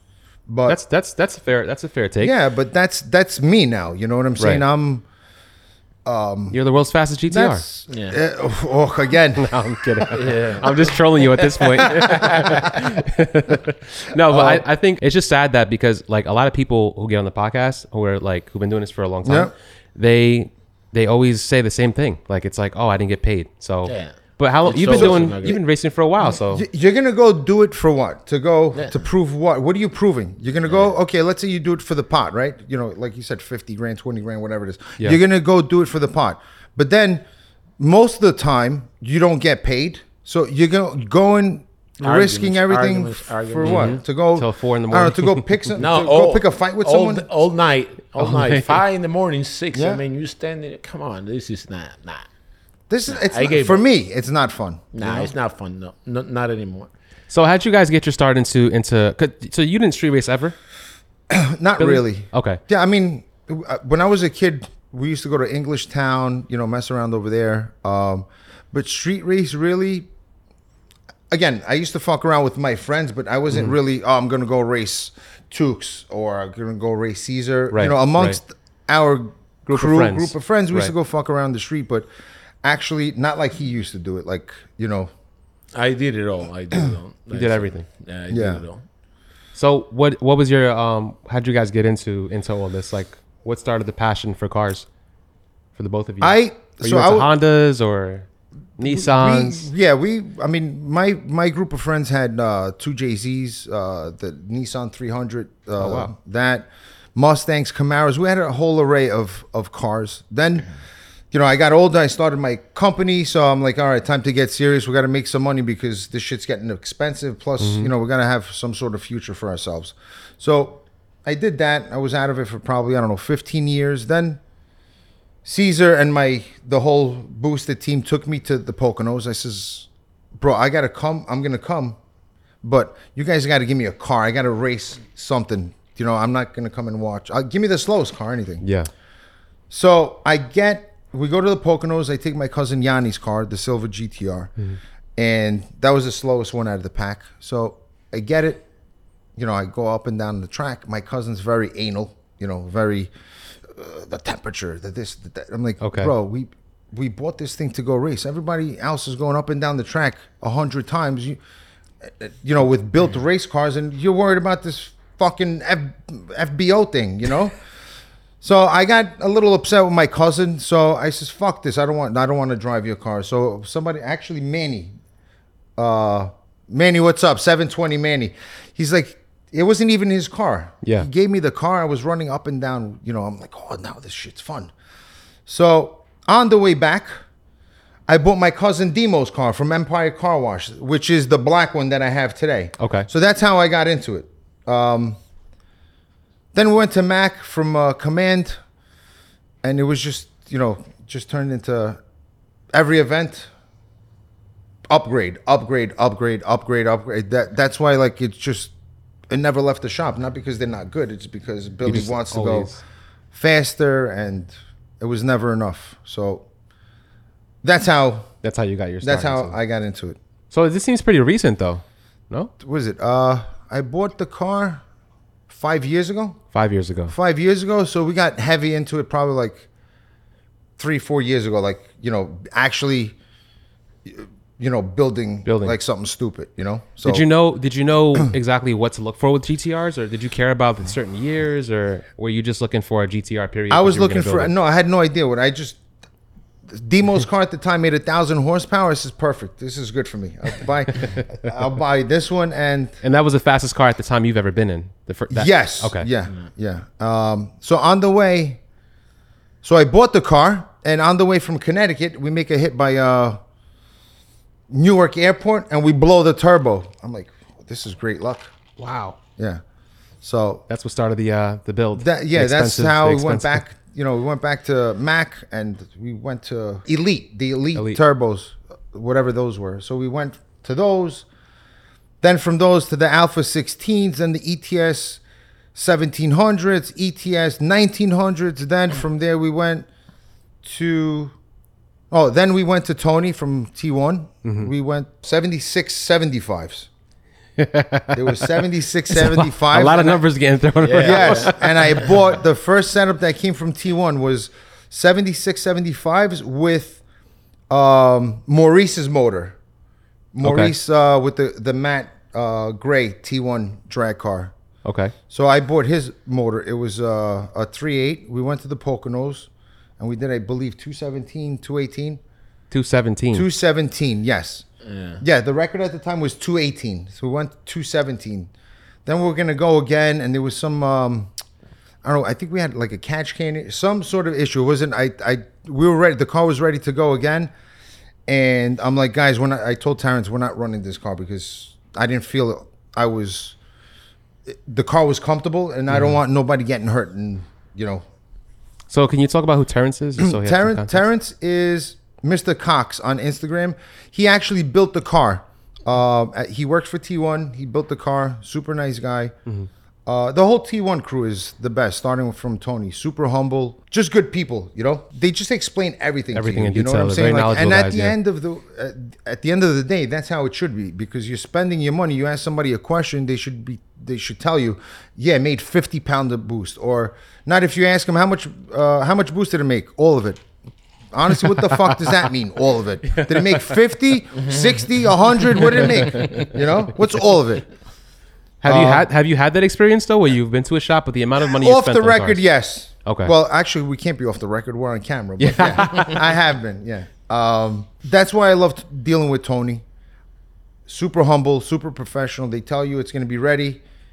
But That's that's that's a fair that's a fair take. yeah, but that's that's me now. You know what I'm saying? Right. I'm You're the world's fastest GTR. that's Yeah. uh, oh again. I'm kidding. I'm just trolling you at this point. no, but I, I think it's just sad that because like a lot of people who get on the podcast who are like who've been doing this for a long time, Yeah. they they always say the same thing. Like it's like, oh, I didn't get paid. So, Yeah. but how long It's you've been so- doing? so You've been racing for a while, so Y- You're gonna go do it for what? To go Yeah. to prove what? What are you proving? You're gonna go okay. Let's say you do it for the pot, right? You know, like you said, fifty grand, twenty grand, whatever it is. Yeah. You're gonna go do it for the pot, but then most of the time you don't get paid, so you're going going risking Arguments, everything arguments, f- arguments. Mm-hmm. for what? To go Till four in the I don't know, to go pick some. No, oh, to all, go pick a fight with all someone. th- all night, all, night. Five in the morning, six. Yeah. I mean, you standing. Come on, this is not, not, this is it's I not, gave for up. me. It's not fun. nah. It's not fun. No, no not anymore. so how'd you guys get your start into into? 'cause- So you didn't street race ever? Not really. Okay. Yeah, I mean, uh, when I was a kid, we used to go to English Town, you know, mess around over there. Um, but street race really, again, I used to fuck around with my friends, but I wasn't Mm-hmm. really, oh, I'm going to go race Tukes or I'm going to go race Caesar. Right, You know, amongst right. our of crew, friends. group of friends, we used to Right. go fuck around the street, but actually, not like he used to do it. Like, you know, I did it all. I did it all. you did everything. Yeah, I Yeah. did it all. So what what was your um? How'd you guys get into into all this? Like, what started the passion for cars, for the both of you? I. Are so you I into w- Hondas or Nissans? We, yeah, we. I mean, my my group of friends had uh, two JZs, uh, the Nissan 300, uh, wow. that Mustangs, Camaros. We had a whole array of of cars. Then, you know, I got older. I started my company, so I'm like, all right, time to get serious. We got to make some money because this shit's getting expensive. Plus, you know, we got to have some sort of future for ourselves. So, I did that. I was out of it for probably I don't know 15 years. Then. Caesar and my the whole boosted team took me to the Poconos. I says, "Bro, I gotta come. I'm gonna come, but you guys gotta give me a car. I gotta race something. You know, I'm not gonna come and watch. Uh, give me the slowest car, anything." yeah. So I get, we go to the Poconos. I take my cousin Yanni's car, the silver GTR, and that was the slowest one out of the pack. So I get it. You know, I go up and down the track. My cousin's very anal. You know, very uh, the temperature, the this, the that. I'm like, Okay. bro, we we bought this thing to go race. Everybody else is going up and down the track a hundred times. You, uh, you know, with built race cars, and you're worried about this fucking F- FBO thing, you know. so I got a little upset with my cousin, so I says, "Fuck this! I don't want, I don't want to drive your car." So somebody, actually Manny, uh, Manny, what's up? Seven twenty, Manny. He's like, it wasn't even his car. Yeah. he gave me the car. I was running up and down. You know, I'm like, oh, now this shit's fun. So on the way back, I bought my cousin Demo's car from Empire Car Wash, which is the black one that I have today. Okay. So that's how I got into it. Um, then we went to Mac from uh, Command, and it was just you know just turned into every event upgrade, upgrade, upgrade, upgrade, upgrade. That that's why like it's just it never left the shop. Not because they're not good. It's because Billy just wants to go always- faster, and it was never enough. So that's how That's how you got your. Start that's how into it. I got into it. so this seems pretty recent, though. No, What is it? Uh, I bought the car five years ago. five years ago. Five years ago. So we got heavy into it probably like three, four years ago. Like you know, actually, you know, building, Building. like something stupid. You know. So Did you know? Did you know exactly what to look for with GTRs, or did you care about the certain years, or were you just looking for a GTR period? I 'cause was you were looking gonna build for it? no. I had no idea what I just. Demo's car at the time made a thousand horsepower. This is perfect. This is good for me. I'll buy, I'll buy this one and And that was the fastest car at the time you've ever been in. The fir- that- yes. Okay. Yeah. Yeah. Um, so on the way, so I bought the car, and on the way from Connecticut, we make a hit by uh, Newark Airport, and we blow the turbo. I'm like, "Oh, this is great luck. Wow. Yeah. So That's what started the uh, the build. that yeah, The that's expensive- how the we went expensive- back. You know, we went back to Mac, and we went to Elite, the Elite, Elite. turbos, whatever those were. So we went to those. Then from those to the Alpha 16s, then the E ETS 1700s, ETS 1900s. Then from there we went to, oh, then we went to Tony from T1. Mm-hmm. We went 76 75s. there was 76 75. A lot of numbers getting thrown around. Yes, and I bought the first setup that came from T1 was 76 75s with um, Maurice's motor. Maurice uh, with the the matte uh, gray T1 drag car. Okay. So I bought his motor. It was uh, a 3.8. We went to the Poconos and we did I believe 217, 218. 217. 217, yes. Yeah. the record at the time was 218. So we went 217. Then we are going to go again, and there was some, um, I don't know, I think we had like a catch can, some sort of issue. It wasn't, I, I, we were ready, the car was ready to go again. And I'm like, guys, we're not, I told Terrence, we're not running this car because I didn't feel I was, the car was comfortable, and I don't want nobody getting hurt. And, you know, so can you talk about who Terrence is? Just so he has some Terrence, context. Terrence is Mr. Cox on Instagram. He actually built the car. Uh, he worked for T1. He built the car. Super nice guy. Mm-hmm. Uh, the whole T1 crew is the best, starting from Tony. Super humble, just good people. You know, they just explain everything. Everything to you, in you know detail. What I'm They're very saying? Like, and knowledgeable at guys, the yeah. end of the, uh, at the end of the day, that's how it should be because you're spending your money. You ask somebody a question, they should be, they should tell you, yeah, it made 50 pound of boost, or not. If you ask them how much, uh, how much boost did it make? All of it. Honestly, what the fuck does that mean? All of it. Did it make 50, 60, 100? What did it make? You know, what's all of it? Have you had Have you had that experience though, where you've been to a shop with the amount of money you uh, off spent the on record, cars? yes. Okay. Well, actually, we can't be off the record. We're on camera. But yeah. I have been. Yeah. Um, that's why I loved dealing with Tony. Super humble, super professional. They tell you it's going to be ready.